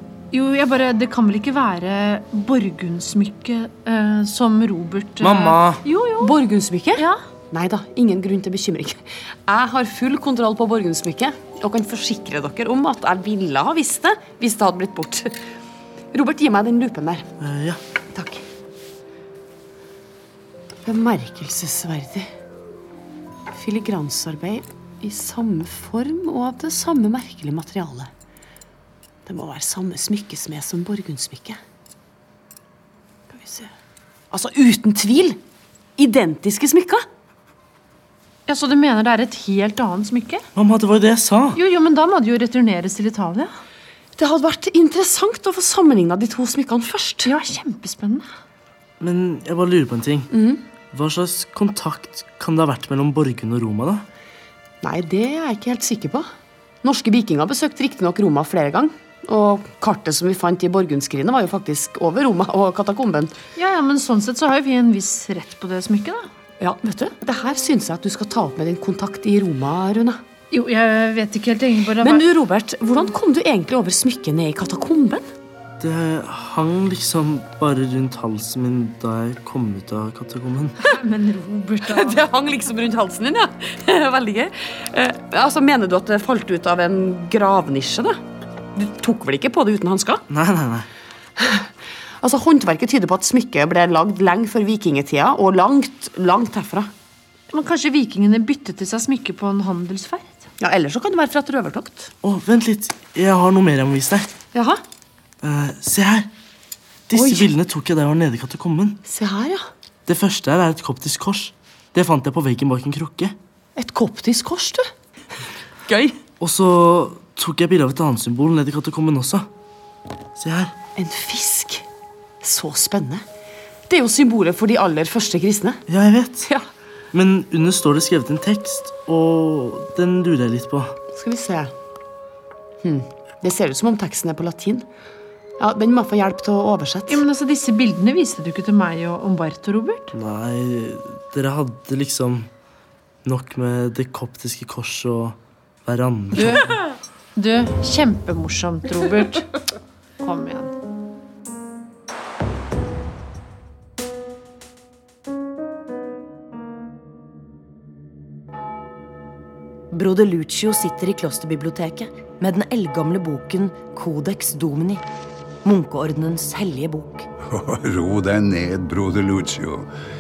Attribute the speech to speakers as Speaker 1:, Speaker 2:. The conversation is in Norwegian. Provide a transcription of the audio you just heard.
Speaker 1: Jo, jeg bare Det kan vel ikke være Borgundsmykket eh, som Robert eh,
Speaker 2: Mamma!
Speaker 1: Jo, jo.
Speaker 3: Borgundsmykket?
Speaker 1: Ja.
Speaker 3: Nei da, ingen grunn til bekymring. Jeg har full kontroll på Borgundsmykket og kan forsikre dere om at jeg ville ha visst det hvis det hadde blitt bort. Robert, gi meg den lupen der.
Speaker 2: Eh, ja.
Speaker 3: Takk. Bemerkelsesverdig. Filigransarbeid i samme form og av det samme merkelige materialet. Det må være samme smykkesmed som Borgundsmykket. Skal vi se Altså, uten tvil! Identiske smykker!
Speaker 1: Ja, Så du mener det er et helt annet smykke?
Speaker 2: Mamma, det var jo det jeg sa.
Speaker 1: Jo, jo, men da må det jo returneres til Italia.
Speaker 3: Det hadde vært interessant å få sammenligna de to smykkene først.
Speaker 1: Ja, kjempespennende.
Speaker 2: Men jeg bare lurer på en ting.
Speaker 4: Mhm.
Speaker 2: Hva slags kontakt kan det ha vært mellom Borgund og Roma, da?
Speaker 3: Nei, det er jeg ikke helt sikker på. Norske vikinger besøkte riktignok Roma flere ganger. Og kartet som vi fant i Borgundskrinet, var jo faktisk over Roma og katakomben.
Speaker 1: Ja, ja, men Sånn sett så har jo vi en viss rett på det smykket, da.
Speaker 3: Ja, vet du, det her syns jeg at du skal ta opp med din kontakt i Roma, Rune.
Speaker 1: Jo, jeg vet ikke helt, Ingeborg.
Speaker 3: Men du, Robert, hvordan kom du egentlig over smykket ned i katakomben?
Speaker 2: Det hang liksom bare rundt halsen min da jeg kom ut av katakomben.
Speaker 1: Men Robert, da.
Speaker 3: Det hang liksom rundt halsen din, ja. Veldig gøy. Eh, altså, Mener du at det falt ut av en gravnisje, da? Du tok vel ikke på det uten hansker?
Speaker 2: Nei, nei, nei.
Speaker 3: Altså, Håndverket tyder på at smykket ble lagd lenge før vikingetida, og langt, langt herfra.
Speaker 1: Men kanskje vikingene byttet til seg smykke på en handelsferd?
Speaker 3: Ja, Eller så kan det være fra et røvertokt.
Speaker 2: Å, vent litt. Jeg har noe mer jeg må vise deg.
Speaker 3: Jaha,
Speaker 2: Eh, se her. Disse
Speaker 3: Oi.
Speaker 2: bildene tok jeg da jeg var nede i katakomben.
Speaker 3: se her, ja.
Speaker 2: Det første her er et koptisk kors. Det fant jeg på veggen bak en krukke.
Speaker 3: Et koptisk kors, du. Gøy.
Speaker 2: Og så tok jeg bilde av et annet symbol nede i katakomben også. Se her.
Speaker 3: En fisk. Så spennende. Det er jo symbolet for de aller første kristne.
Speaker 2: Ja, jeg vet.
Speaker 3: Ja.
Speaker 2: Men under står det skrevet en tekst, og den lurer jeg litt på.
Speaker 3: Skal vi se. Hm. Det ser ut som om teksten er på latin. Ja, Den må jeg få hjelp til å oversette.
Speaker 1: Ja, men altså, Disse bildene viste du ikke til meg og Umberto, Robert.
Speaker 2: Nei, dere hadde liksom nok med det koptiske korset og hverandre.
Speaker 1: Du, kjempemorsomt, Robert. Kom igjen.
Speaker 5: Broder Lucio sitter i klosterbiblioteket med den eldgamle boken Codex Domini, munkeordenens hellige bok.
Speaker 6: Ro deg ned, broder Lucio.